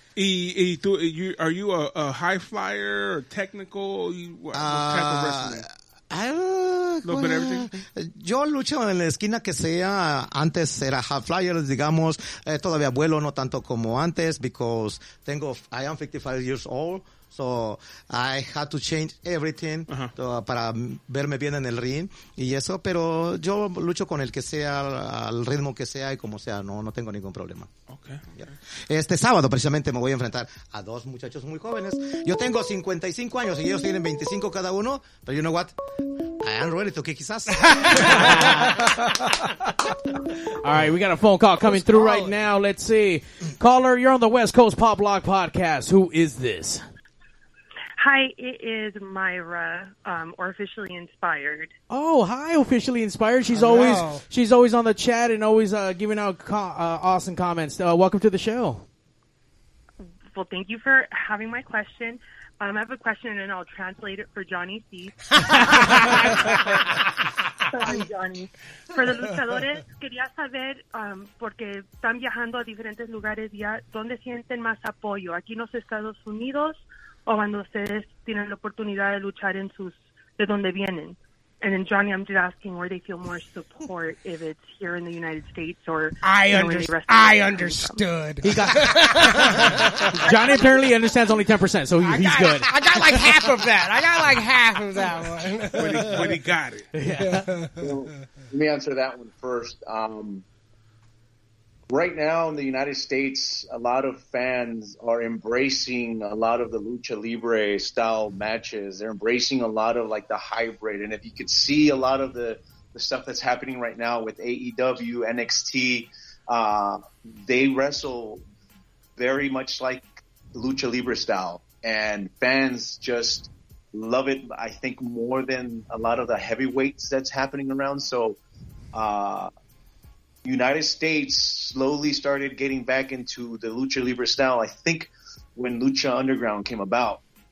Y, y E, tú, y you, are you a, a high flyer or technical? You, what, what type of Ah, wrestler? ah, little bit of everything? Yo lucho en la esquina que sea. Antes era hard flyers, digamos. Eh, todavía vuelo, no tanto como antes, because tengo, I am 55 years old. So I had to change everything to- para verme bien en el ring y eso, pero yo lucho con el que sea, al ritmo que sea y como sea, no, no tengo ningún problema. Okay. Este sábado precisamente me voy a enfrentar a dos muchachos muy jóvenes. Yo tengo 55 años y ellos tienen 25 cada uno, pero you know what? I am ready to kick his ass. All right, we got a phone call coming through right now. Let's see. Caller, you're on the West Coast Pop Block podcast. Who is this? Hi, it is Myra, um, or officially inspired. Oh, hi, officially inspired. She's always she's always on the chat and always uh, giving out co- uh, awesome comments. Uh, welcome to the show. Well, thank you for having my question. Um, I have a question, and I'll translate it for Johnny C. Sorry, Johnny. For los luchadores, quería saber, um, porque están viajando a diferentes lugares ya, ¿dónde sienten más apoyo? ¿Aquí en los Estados Unidos o cuando ustedes tienen la oportunidad de luchar en sus, de donde vienen? And then, Johnny, I'm just asking where they feel more support, if it's here in the United States or... I, you know, where under- the rest of the I country comes from. understood. Johnny apparently understands only ten percent, so he, he's good. I got like half of that. I got like half of that one. But he, but he got it. Well, let me answer that one first. Um, right now in the United States, a lot of fans are embracing a lot of the lucha libre style matches. They're embracing a lot of like the hybrid, and if you could see a lot of the the stuff that's happening right now with E AEW, NXT, uh, they wrestle very much like lucha libre style, and fans just love it. I think more than a lot of the heavyweights that's happening around. So, uh, United States slowly started getting back into the lucha libre style. I think when Lucha Underground came about,